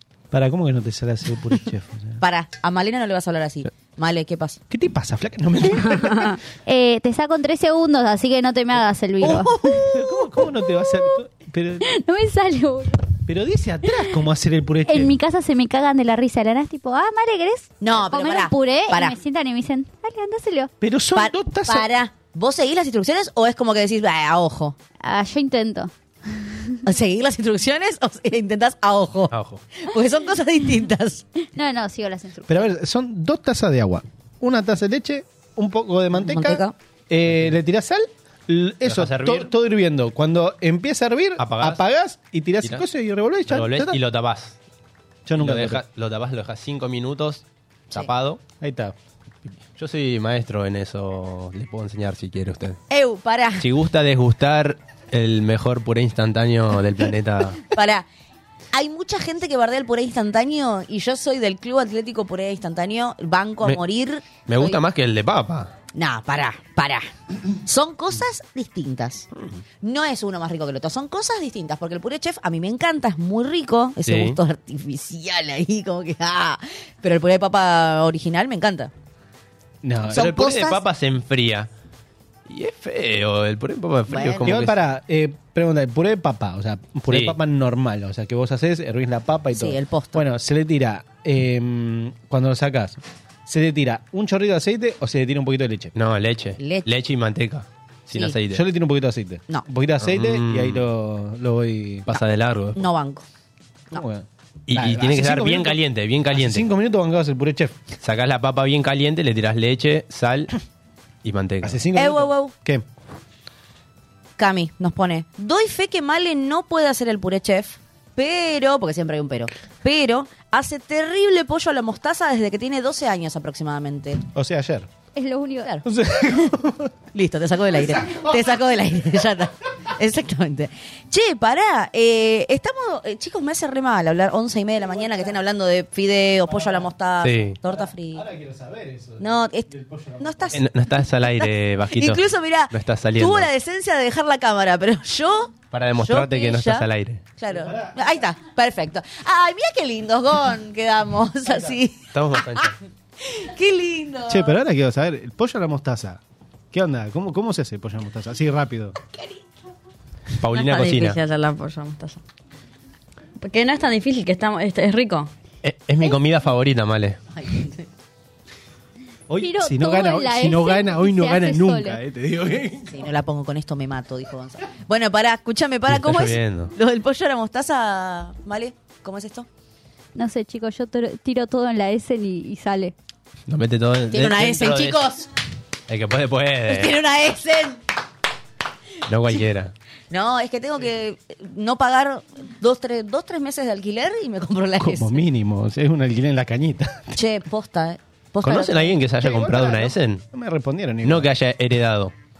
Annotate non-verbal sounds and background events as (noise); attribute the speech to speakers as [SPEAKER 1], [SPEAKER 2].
[SPEAKER 1] Para, ¿cómo que no te sale así el puro chef? O sea,
[SPEAKER 2] Para, a Malena no le vas a hablar así. Male, ¿qué pasa?
[SPEAKER 1] ¿Qué te pasa, flaca?
[SPEAKER 2] (laughs)
[SPEAKER 1] No me...
[SPEAKER 3] Eh, te saco en tres segundos, así que no te me hagas el vivo.
[SPEAKER 1] (laughs)
[SPEAKER 2] Oh.
[SPEAKER 1] ¿Cómo, cómo no te va a hacer? Pero,
[SPEAKER 3] (laughs) No me sale, boludo.
[SPEAKER 1] pero dice atrás cómo hacer el puré chef.
[SPEAKER 3] En mi casa se me cagan de la risa. La nana es tipo, ah, madre, ¿querés
[SPEAKER 2] No, pero
[SPEAKER 3] comer
[SPEAKER 2] pará,
[SPEAKER 3] un puré?
[SPEAKER 2] pará.
[SPEAKER 3] Y me sientan y me dicen, dale, andáselo.
[SPEAKER 1] Pero son
[SPEAKER 2] Pa-
[SPEAKER 1] dos tazas.
[SPEAKER 2] para. ¿Vos seguís las instrucciones o es como que decís, "Bah, a ojo?
[SPEAKER 3] Ah, yo intento.
[SPEAKER 2] ¿Seguís las instrucciones o (laughs) se- intentás a ojo?
[SPEAKER 4] Ah, ojo.
[SPEAKER 2] Porque son cosas distintas.
[SPEAKER 3] (laughs) No, no, sigo las instrucciones.
[SPEAKER 1] Pero a ver, son dos tazas de agua, una taza de leche, un poco de manteca,
[SPEAKER 2] Manteca.
[SPEAKER 1] eh, le tirás sal, l- eso,
[SPEAKER 4] dejas
[SPEAKER 1] to-
[SPEAKER 4] hervir.
[SPEAKER 1] todo hirviendo. Cuando empieza a hervir, apagás,
[SPEAKER 4] Apagás.
[SPEAKER 1] y tirás
[SPEAKER 4] Tirás.
[SPEAKER 1] cosas y revolvés. ya-
[SPEAKER 4] Lo volvés
[SPEAKER 1] ya está.
[SPEAKER 4] y lo tapás.
[SPEAKER 1] Yo nunca
[SPEAKER 4] lo,
[SPEAKER 1] lo
[SPEAKER 4] deja- lo tapás, lo dejás cinco minutos tapado.
[SPEAKER 1] Ahí está.
[SPEAKER 4] Yo soy maestro en eso. Le puedo enseñar si quiere usted.
[SPEAKER 2] Eu, pará,
[SPEAKER 4] Si gusta desgustar el mejor puré
[SPEAKER 1] (laughs)
[SPEAKER 4] instantáneo del planeta.
[SPEAKER 2] pará. Hay mucha gente que bardea el puré instantáneo y yo soy del Club Atlético Puré Instantáneo, banco a
[SPEAKER 4] Me-
[SPEAKER 2] morir.
[SPEAKER 4] Me
[SPEAKER 2] Soy-
[SPEAKER 4] gusta más que el de papa.
[SPEAKER 2] Nah, pará, pará. Son cosas distintas. No es uno más rico que el otro. Son cosas distintas. Porque el puré chef a mí me encanta, es muy rico. Ese
[SPEAKER 4] Sí.
[SPEAKER 2] gusto (laughs) artificial ahí, como que. ah. Pero el puré de papa original me encanta.
[SPEAKER 1] No,
[SPEAKER 2] Son
[SPEAKER 4] Pero el puré de
[SPEAKER 2] cosas-
[SPEAKER 4] papa se enfría. Y es feo. El puré de papa es frío.
[SPEAKER 2] Bueno.
[SPEAKER 4] es como
[SPEAKER 1] Igual
[SPEAKER 4] que-
[SPEAKER 1] para, eh, pregunta, el puré de papa, o sea, puré
[SPEAKER 4] Sí.
[SPEAKER 1] de papa normal, o sea, que vos haces, hervís la papa y
[SPEAKER 2] Sí,
[SPEAKER 1] todo.
[SPEAKER 2] el posto.
[SPEAKER 1] Bueno, se le tira, eh, cuando lo sacás, ¿se le tira un chorrito de aceite o se le tira un poquito de leche?
[SPEAKER 4] No, leche.
[SPEAKER 2] Leche.
[SPEAKER 4] y manteca. Sin
[SPEAKER 2] Sí.
[SPEAKER 4] aceite.
[SPEAKER 1] Yo le tiro un poquito de aceite.
[SPEAKER 2] No.
[SPEAKER 1] Un poquito de aceite
[SPEAKER 4] Mm.
[SPEAKER 1] y ahí lo, lo voy...
[SPEAKER 4] Pasa de largo.
[SPEAKER 2] No banco.
[SPEAKER 1] Bueno.
[SPEAKER 4] Y, y
[SPEAKER 1] Hace
[SPEAKER 4] tiene que estar
[SPEAKER 1] cinco
[SPEAKER 4] bien
[SPEAKER 1] minutos-
[SPEAKER 4] caliente, bien caliente.
[SPEAKER 1] Hace cinco minutos bancabas el puré chef.
[SPEAKER 4] Sacás la papa bien caliente, le tirás leche,
[SPEAKER 1] (coughs)
[SPEAKER 4] sal y manteca.
[SPEAKER 1] Hace cinco
[SPEAKER 2] Eh,
[SPEAKER 1] minutos.
[SPEAKER 2] wow, wow.
[SPEAKER 1] ¿Qué?
[SPEAKER 2] Cami nos pone, doy fe que Male no puede hacer el puré chef, pero, porque siempre hay un pero, pero hace terrible pollo a la mostaza desde que tiene 12 años aproximadamente.
[SPEAKER 1] O sea, ayer.
[SPEAKER 3] Es lo único.
[SPEAKER 2] Listo, te sacó del aire. Te sacó del aire, (laughs) ya está. Exactamente. Che, pará. eh, estamos, eh, chicos, me hace re mal hablar 11 y media de la mañana que estén hablando de fideos, pollo a la mostaza,
[SPEAKER 4] Sí.
[SPEAKER 2] torta frita. Ahora quiero saber eso. No, es- no estás.
[SPEAKER 4] Eh, No, no estás al aire,
[SPEAKER 2] (laughs)
[SPEAKER 4] bajito.
[SPEAKER 2] Incluso, mirá,
[SPEAKER 4] No estás saliendo.
[SPEAKER 2] tuvo la decencia de dejar la cámara, pero yo
[SPEAKER 4] Para demostrarte
[SPEAKER 2] Yo
[SPEAKER 4] que no
[SPEAKER 2] ya-
[SPEAKER 4] estás al aire.
[SPEAKER 2] Claro. Ahí está, perfecto. Ay, mira qué lindos, Gon, quedamos así.
[SPEAKER 4] Estamos más anchos.
[SPEAKER 2] Qué lindo.
[SPEAKER 1] Che, pero ahora quiero saber, el pollo a la mostaza. ¿Qué onda? ¿Cómo, cómo se hace el pollo a la mostaza? Así rápido.
[SPEAKER 4] Paulina
[SPEAKER 5] no es tan
[SPEAKER 4] cocina.
[SPEAKER 5] difícil hacer la pollo mostaza. Porque no es tan difícil, que está, es, es rico.
[SPEAKER 4] Es, Eh, es
[SPEAKER 2] ¿Eh?
[SPEAKER 4] mi comida favorita, Male.
[SPEAKER 1] Hoy,
[SPEAKER 3] Tiro
[SPEAKER 1] si no
[SPEAKER 3] todo
[SPEAKER 1] gana,
[SPEAKER 3] en
[SPEAKER 1] hoy-
[SPEAKER 3] la
[SPEAKER 1] si no
[SPEAKER 3] S
[SPEAKER 1] gana, hoy
[SPEAKER 3] y
[SPEAKER 1] no
[SPEAKER 3] se
[SPEAKER 1] gana
[SPEAKER 3] hace
[SPEAKER 1] nunca,
[SPEAKER 3] sola.
[SPEAKER 1] eh, te digo que.
[SPEAKER 2] Si no la pongo con esto, me mato, dijo Gonzalo. Bueno, pará, escúchame, pará,
[SPEAKER 4] Está
[SPEAKER 2] ¿cómo es?
[SPEAKER 4] lloviendo.
[SPEAKER 2] Lo del pollo a la mostaza, ¿vale? ¿Cómo es esto?
[SPEAKER 3] No sé, chicos, yo tiro- tiro todo en la Essen y, y sale.
[SPEAKER 4] Nos mete todo en-
[SPEAKER 2] Tiene una
[SPEAKER 4] dentro
[SPEAKER 2] S,
[SPEAKER 4] de-
[SPEAKER 2] chicos.
[SPEAKER 4] El que puede, puede.
[SPEAKER 2] Tiene una S.
[SPEAKER 4] (laughs) No cualquiera.
[SPEAKER 2] No, es que tengo que eh, no pagar dos, tres, dos, tres meses de alquiler y me compro la S.
[SPEAKER 1] Como mínimo, o sea, es un alquiler en la cañita.
[SPEAKER 2] Che, posta, eh. Posta
[SPEAKER 4] ¿Conocen a alguien que se haya
[SPEAKER 1] Igual
[SPEAKER 4] comprado
[SPEAKER 1] para,
[SPEAKER 4] una
[SPEAKER 1] ¿no?
[SPEAKER 4] Essen?
[SPEAKER 1] No me respondieron. igual.
[SPEAKER 4] No que haya heredado.